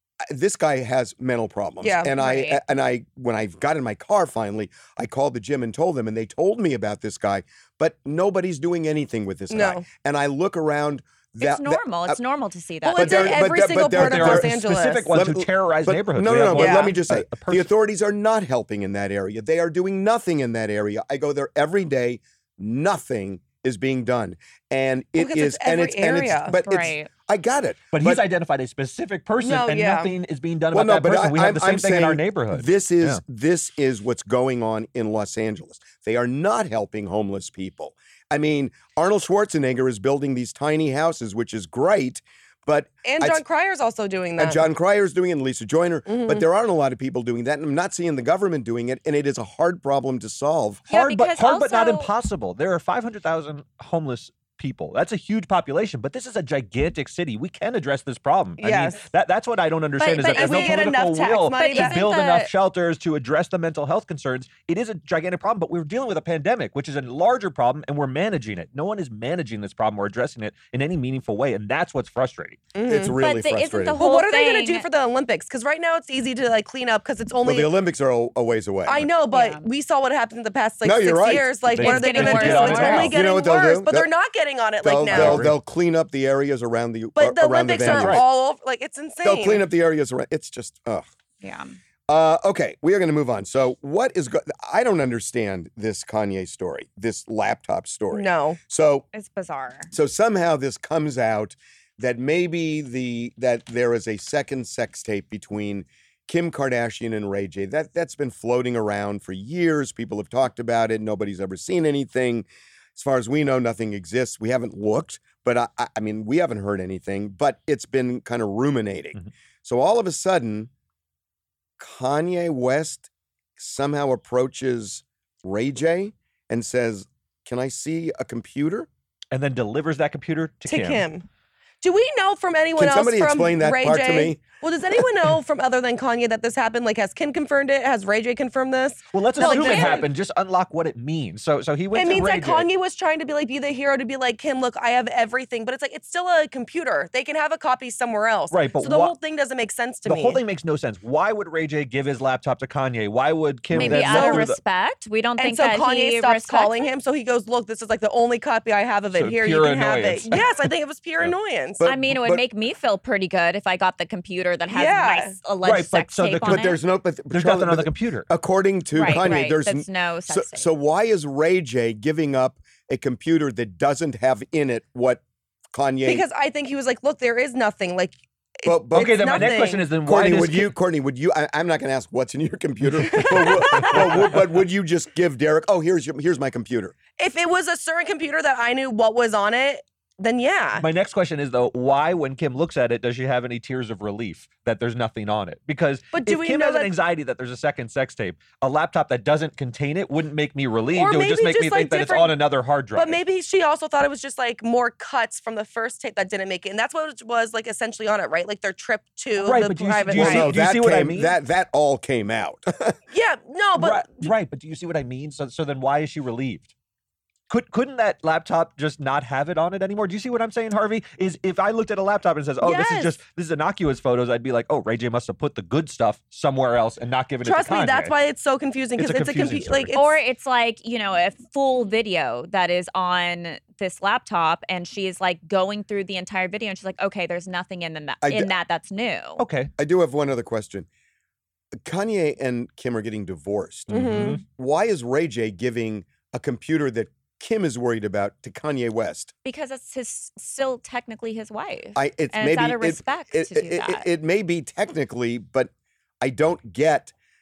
uh, this guy has mental problems. Yeah, and I right. and I when I got in my car finally, I called the gym and told them and they told me about this guy, but nobody's doing anything with this guy. No. And I look around that it's normal it's normal to see that Well, it's there- in but every there- single but there- part of there Los are Angeles. specific ones Let- who terrorize but neighborhoods. No, We no, have no. But one- let me just a- say, a the person- authorities are not helping in that area. They are doing nothing in that area. I go there every day. Nothing is being done, and it because is, Oh, it's and every it's, and it's, area. but right it's, I got it. But he's But- identified a specific person, No, and yeah. nothing is being done Well, about no, that but person. we I- have the same I'm- I'm thing in our saying neighborhood. This is Yeah. this is what's going on in Los Angeles. They are not helping homeless people. I mean, Arnold Schwarzenegger is building these tiny houses, which is great, but And I- John Cryer's also doing that. and John Cryer's doing it, and Lisa Joyner, but Mhm. there aren't a lot of people doing that, and I'm not seeing the government doing it, and it is a hard problem to solve. Yeah, hard, but because hard, but not also- impossible. There are 500,000 homeless people. That's a huge population, but this is a gigantic city. We can address this problem. I mean, Yes. that, that's what I don't understand is but that if there's no we get political enough tax will money to back- build Isn't enough the- shelters to address the mental health concerns. It is a gigantic problem, but we're dealing with a pandemic, which is a larger problem, and we're managing it. No one is managing this problem or addressing it in any meaningful way, and that's what's frustrating. Mhm. It's really but the, isn't the frustrating. whole well, what are they going to thing- do for the Olympics? Because right now it's easy to like clean up because it's Well, only. the Olympics are a, a ways away. I know, but Yeah. we saw what happened in the past like No, six you're right. years. Like, They- what are they It's getting going to do? worse It's and worse. only You getting know what they'll worse, do? but They'll- they're not getting on it They'll, like now. they'll, Right. they'll clean up the areas around the uh, but the around Olympics the are venue. venues. all over. Like, it's insane. They'll clean up the areas around. It's just ugh. yeah Uh, okay, we are going to move on. So, what is go- I don't understand this Kanye story, this laptop story. No. So, it's bizarre so somehow this comes out that maybe the that there is a second sex tape between Kim Kardashian and Ray J. That that's been floating around for years. People have talked about it. Nobody's ever seen anything. As far as we know, nothing exists. We haven't looked, but I, I I mean, we haven't heard anything. But it's been kind of ruminating. Mhm. So all of a sudden, Kanye West somehow approaches Ray J and says, "Can I see a computer?" And then delivers that computer to, to Kim. Do we know from anyone Can else? somebody from explain that Ray part J? to me? Well, does anyone know from other than Kanye that this happened? Like, has Kim confirmed it? Has Ray J confirmed this? Well, let's No, assume it Kim. happened. Just unlock what it means. So, so he went it to means Ray that J. Kanye was trying to be like be the hero to be like Kim. Look, I have everything, but it's like it's still a computer. They can have a copy somewhere else. Right, but so the wha- whole thing doesn't make sense to the me. whole thing makes no sense. Why would Ray J give his laptop to Kanye? Why would Kim maybe then look out of through the- respect we don't think and so that Kanye Oh he stops respects calling him. So he goes, "Look, this is like the only copy I have of it. So Here, you pure can annoyance. have it." Yes, I think it was pure annoyance. But- I mean, it would but- make me feel pretty good if I got the computer that has Yeah. nice alleged Right, but sex so the tape com- on But it. there's no. But th- There's Charlotte, nothing on the but computer. According to right, Kanye, right. there's n- That's no so, sex tape. so why is Ray J giving up a computer that doesn't have in it what Kanye? because I think he was like, "Look, there is nothing." Like, but, but okay, then my next nothing. question is then why Courtney, does would Kim- you? Courtney, would you? I, I'm not going to ask what's in your computer, but, would, but, would, but would you just give Derek? Oh, here's your, here's my computer. if it was a certain computer that I knew what was on it, then yeah. My next question is though, why when Kim looks at it does she have any tears of relief that there's nothing on it? Because But do if we Kim know has an that- anxiety that there's a second sex tape, a laptop that doesn't contain it wouldn't make me relieved. Or it would just make maybe me just, like, think that it's different- on another hard drive. But maybe she also thought it was just like more cuts from the first tape that didn't make it, and that's what it was like essentially on it, right? Like their trip to Right, the but do you- private do you life. see- no, that see what I came- mean? That that all came out. Yeah, no, but right, right, but do you see what I mean? So so then why is she relieved? Could couldn't that laptop just not have it on it anymore? Do you see what I'm saying, Harvey? Is if I looked at a laptop and says, "Oh, this is Yes. just this is innocuous photos," I'd be like, "Oh, Ray J must have put the good stuff somewhere else and not given it trust to Kanye." me, that's why it's so confusing It's because a it's, confusing a compu- story. like it's, or it's like you know a full video that is on this laptop and she is like going through the entire video and she's like okay there's nothing in that I d- Oh. in that that's new Okay. I do have one other question. Kanye and Kim are getting divorced. Mm-hmm. Mhm. Why is Ray J giving a computer that Kim is worried about to Kanye West? because it's his still technically his wife I it's and maybe it's out of it- respect it, to do it- it- that it may be technically, but I don't get